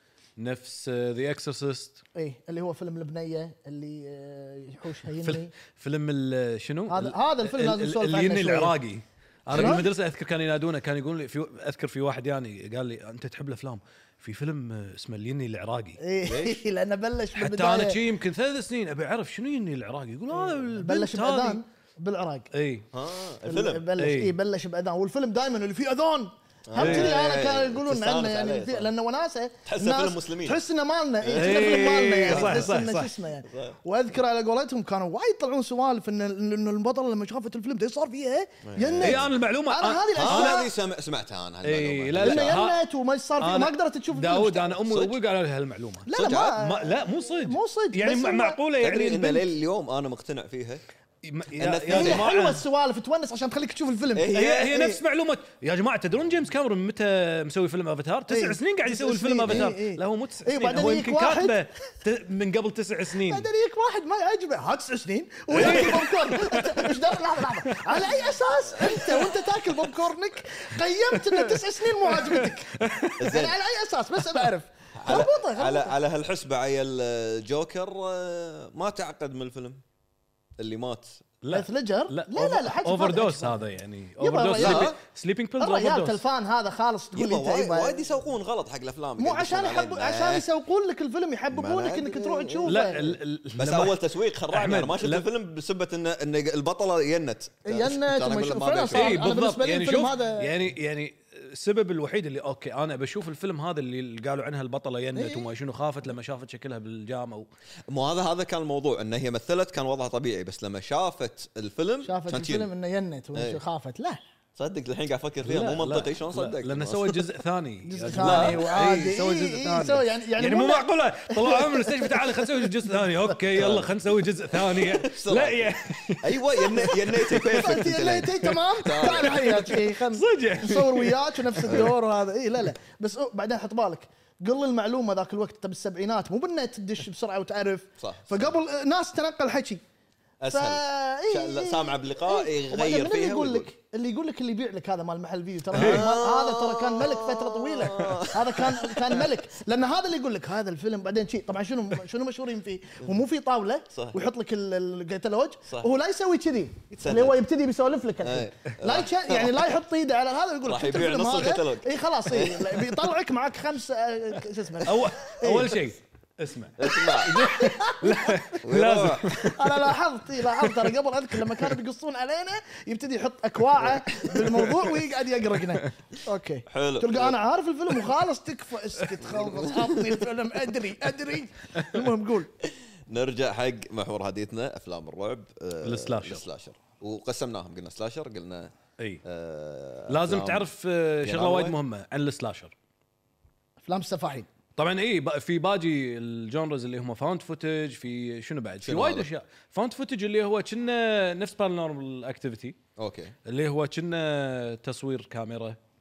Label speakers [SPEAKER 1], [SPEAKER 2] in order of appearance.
[SPEAKER 1] نفس آه، ذا اكسورسيست
[SPEAKER 2] اي إيه، اللي هو فيلم البنيه اللي آه، يحوشها يني
[SPEAKER 1] فيلم ال- شنو
[SPEAKER 2] هذا- هذا الفيلم لازم نسولف عنه
[SPEAKER 1] الين
[SPEAKER 2] شوي.
[SPEAKER 1] العراقي انا
[SPEAKER 2] شنو؟
[SPEAKER 1] بالمدرسه اذكر كانوا ينادونه كان يقول لي في اذكر في واحد يعني قال لي انت تحب الافلام في فيلم آه، اسمه اليني العراقي
[SPEAKER 2] إيه، اي لانه بلش
[SPEAKER 1] حتى انا
[SPEAKER 2] بالبدايه
[SPEAKER 1] شي يمكن ثلاث سنين ابي اعرف شنو يني العراقي يقول هذا
[SPEAKER 2] إيه، بلش
[SPEAKER 1] البنت هذه
[SPEAKER 2] باذان بالعراق
[SPEAKER 1] اي
[SPEAKER 3] ها
[SPEAKER 2] ال-
[SPEAKER 3] الفيلم
[SPEAKER 2] بلش
[SPEAKER 1] إي.
[SPEAKER 2] اي بلش باذان والفيلم دائما اللي فيه اذان هم
[SPEAKER 3] إي.
[SPEAKER 2] كذي انا
[SPEAKER 3] إي.
[SPEAKER 2] كانوا يقولون
[SPEAKER 3] إيه. تستانس
[SPEAKER 2] عنه يعني
[SPEAKER 3] عليه
[SPEAKER 2] اللي فيه-
[SPEAKER 3] صح.
[SPEAKER 2] لانه وناسه
[SPEAKER 3] تحسه
[SPEAKER 2] الناس
[SPEAKER 3] فيلم مسلمين. إيه.
[SPEAKER 2] تحس انه مالنا اي تحسه
[SPEAKER 1] إي.
[SPEAKER 2] فيلم مالنا يعني
[SPEAKER 1] إيه. صح،
[SPEAKER 2] تحس
[SPEAKER 1] صح،
[SPEAKER 2] انه
[SPEAKER 1] صح.
[SPEAKER 2] شو اسمه يعني
[SPEAKER 3] صح.
[SPEAKER 2] واذكر على قولتهم كانوا وايد يطلعون سوالف ان انه البطله لما شافت الفيلم ده صار فيها
[SPEAKER 3] إيه.
[SPEAKER 2] ينت
[SPEAKER 1] اي انا المعلومه
[SPEAKER 2] انا هذه
[SPEAKER 3] ها هذه
[SPEAKER 2] الاشياء
[SPEAKER 3] سمع- سمعتها انا
[SPEAKER 1] اي
[SPEAKER 3] هالمعلومة.
[SPEAKER 1] لا
[SPEAKER 2] لانه
[SPEAKER 1] لا ها-
[SPEAKER 2] ينت وما صار فيها
[SPEAKER 1] أنا-
[SPEAKER 2] ما قدرت تشوف الفيلم
[SPEAKER 1] داود
[SPEAKER 2] شلون.
[SPEAKER 1] انا امي
[SPEAKER 3] صدق؟
[SPEAKER 1] وابوي قالوا لي هالمعلومه
[SPEAKER 2] لا لا ما,
[SPEAKER 1] ما لا مو صدق
[SPEAKER 2] مو صدق،
[SPEAKER 1] يعني
[SPEAKER 2] بس
[SPEAKER 1] مع-
[SPEAKER 2] هو-
[SPEAKER 1] معقوله يعني
[SPEAKER 3] تدري ان
[SPEAKER 1] البنت-
[SPEAKER 3] لليوم انا مقتنع فيها
[SPEAKER 1] ما-
[SPEAKER 3] إن
[SPEAKER 1] يا يا
[SPEAKER 3] الثانية
[SPEAKER 2] هي حلوه
[SPEAKER 1] جماعه
[SPEAKER 2] السوالف تونس عشان تخليك تشوف الفيلم
[SPEAKER 3] إي. إيه.
[SPEAKER 1] هي هي نفس معلومه يا جماعه تدرون جيمس كاميرون متى مسوي فيلم افاتار؟ تسع
[SPEAKER 2] إيه.
[SPEAKER 1] سنين قاعد يسوي
[SPEAKER 2] تسع
[SPEAKER 1] الفيلم
[SPEAKER 2] سنين. إيه،
[SPEAKER 1] افاتار
[SPEAKER 2] إيه.
[SPEAKER 1] لا هو مو تسع
[SPEAKER 2] إيه،
[SPEAKER 1] سنين
[SPEAKER 2] بعدين
[SPEAKER 1] هو
[SPEAKER 2] يجيك
[SPEAKER 1] يمكن
[SPEAKER 2] واحد-
[SPEAKER 1] كاتبه ت- من قبل تسع سنين
[SPEAKER 2] بعدين يجيك واحد ما يعجبه ها تسع سنين وياكل بوب كورن أنت ايش دخل لحظه لحظه على اي اساس انت وانت تاكل بوب كورنك قيمت انه تسع سنين مو عاجبتك
[SPEAKER 3] زين.
[SPEAKER 2] يعني على اي اساس بس بعرف
[SPEAKER 3] على
[SPEAKER 2] خربطه
[SPEAKER 3] على,
[SPEAKER 2] خربطه
[SPEAKER 3] على هالحسبه عيل جوكر آه، ما تعقد من الفيلم اللي مات
[SPEAKER 1] لا
[SPEAKER 2] بث ليجر
[SPEAKER 1] لا
[SPEAKER 2] لا لا لا حجم
[SPEAKER 1] اوفر دوز
[SPEAKER 2] فاتح.
[SPEAKER 1] هذا يعني
[SPEAKER 2] يبا
[SPEAKER 1] اوفر دوز
[SPEAKER 2] الرجال-
[SPEAKER 1] سليبنج بيلز اوفر
[SPEAKER 2] الرجال
[SPEAKER 1] دوز
[SPEAKER 2] تلفان هذا خالص تقول
[SPEAKER 3] يبا
[SPEAKER 2] لي انت
[SPEAKER 3] وايد- وايد
[SPEAKER 2] يبا-
[SPEAKER 3] يسوقون غلط حق الافلام
[SPEAKER 2] مو
[SPEAKER 3] قاعد
[SPEAKER 2] عشان
[SPEAKER 3] يدشون
[SPEAKER 2] يحب
[SPEAKER 3] علينا.
[SPEAKER 2] عشان يسوقون لك الفيلم
[SPEAKER 3] ما
[SPEAKER 2] يحببونك
[SPEAKER 3] أدري.
[SPEAKER 2] انك تروح تشوفه
[SPEAKER 1] لا ال- ال-
[SPEAKER 3] بس
[SPEAKER 1] لما-
[SPEAKER 3] اول تسويق خرعني انا
[SPEAKER 1] أحمد،
[SPEAKER 3] ما شفت
[SPEAKER 1] لا.
[SPEAKER 3] الفيلم بسبه ان ان البطله ينت
[SPEAKER 2] ينت
[SPEAKER 3] أنا
[SPEAKER 2] وما
[SPEAKER 3] أقول لك
[SPEAKER 2] شو-
[SPEAKER 3] ما
[SPEAKER 2] فعلاً
[SPEAKER 3] بيشوف.
[SPEAKER 2] صار.
[SPEAKER 1] اي
[SPEAKER 2] أنا
[SPEAKER 1] بالضبط
[SPEAKER 2] بالنسبة لي
[SPEAKER 1] يعني
[SPEAKER 2] الفيلم
[SPEAKER 1] شوف
[SPEAKER 2] هذا-
[SPEAKER 1] يعني يعني السبب الوحيد اللي اوكي انا بشوف الفيلم هذا اللي اللي قالوا عنها البطله ينت
[SPEAKER 2] إيه.
[SPEAKER 1] وما شنو خافت لما شافت شكلها بالجامعه و-
[SPEAKER 3] مو هذا هذا كان الموضوع ان هي مثلت كان وضعها طبيعي بس لما شافت الفيلم
[SPEAKER 2] شافت
[SPEAKER 3] كانت
[SPEAKER 2] الفيلم
[SPEAKER 3] ين.
[SPEAKER 2] انه ينت
[SPEAKER 3] إيه.
[SPEAKER 2] خافت لا
[SPEAKER 3] صدق الحين قاعد افكر فيها
[SPEAKER 1] لا،
[SPEAKER 3] مو منطقي
[SPEAKER 1] لا،
[SPEAKER 3] شلون
[SPEAKER 1] لا،
[SPEAKER 3] صدق
[SPEAKER 1] لانه سوى جزء ثاني
[SPEAKER 2] طيب، جزء
[SPEAKER 1] يا
[SPEAKER 2] ثاني
[SPEAKER 1] جماعة. إي،
[SPEAKER 2] وعادي.
[SPEAKER 1] سوى
[SPEAKER 2] إي،
[SPEAKER 1] إيه، جزء
[SPEAKER 2] إي،
[SPEAKER 1] ثاني
[SPEAKER 2] سوى يعني- يعني
[SPEAKER 1] يعني
[SPEAKER 2] مو طيب.
[SPEAKER 1] مو
[SPEAKER 2] لا-
[SPEAKER 1] معقوله طلعوها من المستشفى تعال خلينا نسوي جزء ثاني اوكي يلا خلينا نسوي جزء ثاني لا يعني
[SPEAKER 3] ايوه ين- ينيتي
[SPEAKER 2] انت
[SPEAKER 3] بيرفكت أنت طيب. إيه، الحين.
[SPEAKER 2] ينيتي تمام تعال حياك إي، خل-
[SPEAKER 1] صدق
[SPEAKER 2] نصور وياك ونفس
[SPEAKER 3] إيه.
[SPEAKER 2] الدور وهذا اي لا لا بس أو- بعدين حط بالك قل لي المعلومه ذاك الوقت انت بالسبعينات مو بالنا تدش بسرعه وتعرف
[SPEAKER 3] صح.
[SPEAKER 2] فقبل آه، ناس تنقل حكي
[SPEAKER 3] اسهل
[SPEAKER 2] إي،
[SPEAKER 3] شا- لا،
[SPEAKER 2] إي.
[SPEAKER 3] سامعه بلقاء
[SPEAKER 2] إي.
[SPEAKER 3] يغير
[SPEAKER 2] وبعدين إيه. يعني من اللي
[SPEAKER 3] فيها
[SPEAKER 2] يقول
[SPEAKER 3] ويقول. آه.
[SPEAKER 2] لك اللي يقول لك اللي يبيع لك هذا مال محل فيديو ترى هذا مال- هذا ترى كان ملك فتره طويله هذا كان كان ملك لان هذا اللي يقول لك هذا الفيلم بعدين شيء طبعا شنو شنو مشهورين فيه ومو في طاوله
[SPEAKER 3] صح.
[SPEAKER 2] ويحط لك ال- الكتالوج
[SPEAKER 3] صح.
[SPEAKER 2] وهو لا يسوي كذي
[SPEAKER 3] يتسلل.
[SPEAKER 2] اللي هو يبتدي بيسولف لك الحين
[SPEAKER 3] إي.
[SPEAKER 2] لا يتش- يعني لا يحط ايده على هذا ويقول لك
[SPEAKER 3] راح
[SPEAKER 2] شفت
[SPEAKER 3] يبيع
[SPEAKER 2] الفيلم
[SPEAKER 3] نص
[SPEAKER 2] هذا؟
[SPEAKER 3] الكتالوج.
[SPEAKER 2] اي خلاص اي لا، بيطلعك معك خمس آه، شو اسمه
[SPEAKER 1] اول اول شيء اسمع
[SPEAKER 3] اسمع
[SPEAKER 1] لازم
[SPEAKER 2] انا لاحظت إي لاحظت انا قبل اذكر لما كانوا بيقصون علينا يبتدي يحط اكواعه بالموضوع ويقعد يقرقنا اوكي
[SPEAKER 3] حلو.
[SPEAKER 2] تلقى انا عارف الفيلم وخالص تكفى اسكت خلص عطني الفيلم ادري ادري المهم قول
[SPEAKER 3] نرجع حق محور حديثنا افلام الرعب آه،
[SPEAKER 1] السلاشر.
[SPEAKER 3] السلاشر وقسمناهم قلنا سلاشر قلنا
[SPEAKER 1] اي
[SPEAKER 3] آه،
[SPEAKER 1] إيه. لازم
[SPEAKER 3] أفلام-
[SPEAKER 1] تعرف آه، شغله
[SPEAKER 3] جناوي.
[SPEAKER 1] وايد مهمه عن السلاشر
[SPEAKER 2] افلام السفاحين
[SPEAKER 1] طبعا اي إيه، ب- في باجي الجونرز اللي هم فاوند فوتج في شنو بعد في
[SPEAKER 3] شنو
[SPEAKER 1] وايد
[SPEAKER 3] هذا؟
[SPEAKER 1] اشياء فاوند فوتج اللي هو كنا نفس بارانورمال اكتيفيتي
[SPEAKER 3] اوكي
[SPEAKER 1] اللي هو كنا تصوير كاميرا